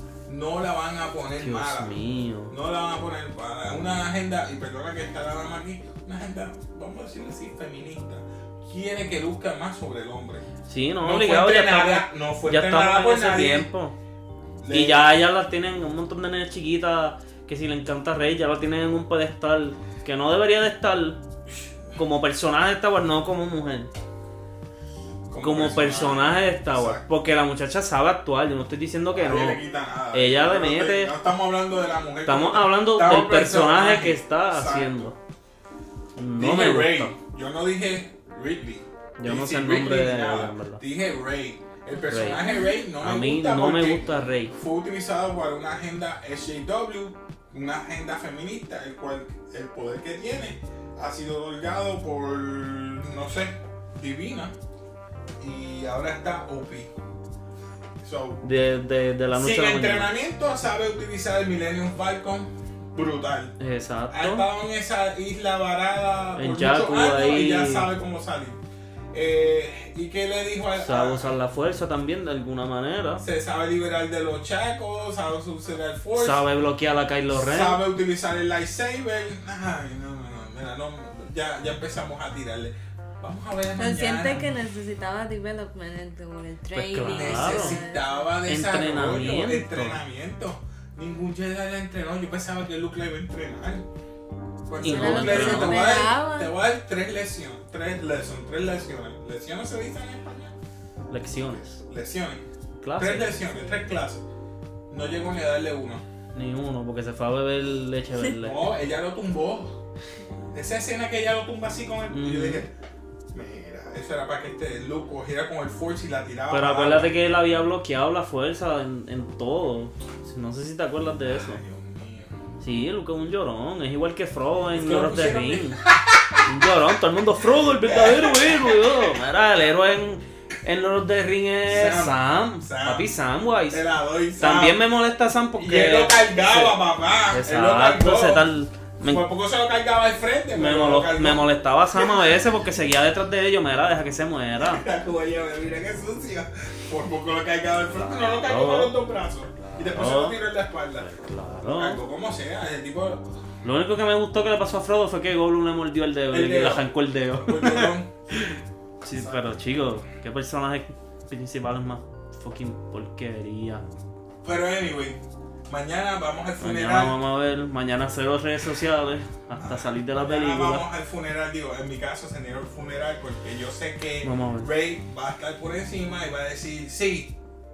no la van a poner Dios mala. mío. No la van a poner para una agenda, y perdona que está la dama aquí, una agenda, vamos a decirle así, feminista. Quiere que luzca más sobre el hombre. Sí, no, No fue obligado, ya entrenada, estamos, no fue ya entrenada estamos por en ese nadie. tiempo. Le- Y ya ellas las tienen, un montón de nenas chiquitas que si le encanta Rey, ya la tienen en un pedestal que no debería de estar como personaje de Star Wars, no como mujer. Como personaje de Star Wars. Exacto. Porque la muchacha sabe actuar, yo no estoy diciendo que no. Nadie le quita nada. Ella le No te- mete- No estamos hablando de la mujer. Estamos como- hablando estamos del personaje personaje. que está Exacto. haciendo. No Dije me gusta. Rey. Yo no dije Ridley. Yo no Dije sé el nombre de Ridley ni ella, nada. en verdad. Dije Rey. El personaje Rey, no me A mí gusta no me porque gusta Rey. Fue utilizado para una agenda SJW, una agenda feminista, el cual el poder que tiene ha sido otorgado por, no sé, Divina. Y ahora está OP. So, De, de, de la noche sin a la mañana. entrenamiento sabe utilizar el Millennium Falcon brutal. Ha Exacto. estado Ah, en esa isla varada por En muchos Jakku, años ahí. y ya sabe cómo salir. Eh, ¿Y qué le dijo al Sabe a- usar la fuerza también de alguna manera. ah. Se sabe liberar de los chacos, sabe subsidiar el Force, Sabe bloquear a Kylo Ren. sabe utilizar el lightsaber. Ay, no, no, no, mira, no, ya, ya empezamos a tirarle. Vamos a ver mañana. Consciente que necesitaba development en tu- en Pues el training. claro. Necesitaba desarrollo, Entrenamiento. entrenamiento. Ningún Jedi la entrenó. Yo pensaba que Luke la iba a entrenar. Pues Y Luke no la la entrenó. te, voy a entrenaba. dar, te voy a dar tres lesiones. Tres lesiones. Tres lesiones. ¿Lesiones se dicen en español? Lecciones. Lesiones. Ah, Tres Clases. lesiones, tres clases. No llegó ni a darle uno. Ni uno, porque se fue a beber leche verde. No, ella lo tumbó. Esa escena que ella lo tumba así con el. y Yo Ujú. dije, mira, eso era para que este Luke cogiera con el Force y la tiraba. Pero para acuérdate que él había bloqueado la fuerza en, en todo. No sé si te acuerdas de eso. Ay, Dios mío. Sí, Luke es un llorón. Es igual que Frodo Es en que lo Lord of the pusieron Rings. Un llorón, todo el mundo. Frodo, el verdadero héroe. oh. Mira, el héroe en, en Lord of the Rings es Sam. Sam, Sam. Papi Samwise. Te la doy, Sam. También me molesta Sam porque. Y él lo cargaba, se- papá. Él lo Exacto, cargó. se tal. Me, Por poco se lo cargaba al frente. me pero molo- lo cargó. me molestaba Sam a veces porque seguía detrás de ellos. Mira, deja que se muera. Oye, mira qué sucio. Por poco lo cargaba al frente. No lo cargó con los dos brazos. Y después se lo tiró en la espalda. Lo Claro. cargó como sea. El tipo. Lo único que me gustó que le pasó a Frodo fue que Gollum le mordió el dedo El y le dedo. arrancó el dedo. Pues, perdón. Sí, pero chicos, qué personaje principal es más fucking porquería. Pero anyway, mañana vamos al Mañana funeral. vamos a ver, mañana cero redes sociales hasta salir de la Mañana película. vamos al funeral, digo, en mi caso se negó el funeral porque yo sé que Vamos a ver. Rey va a estar por encima y va a decir, sí,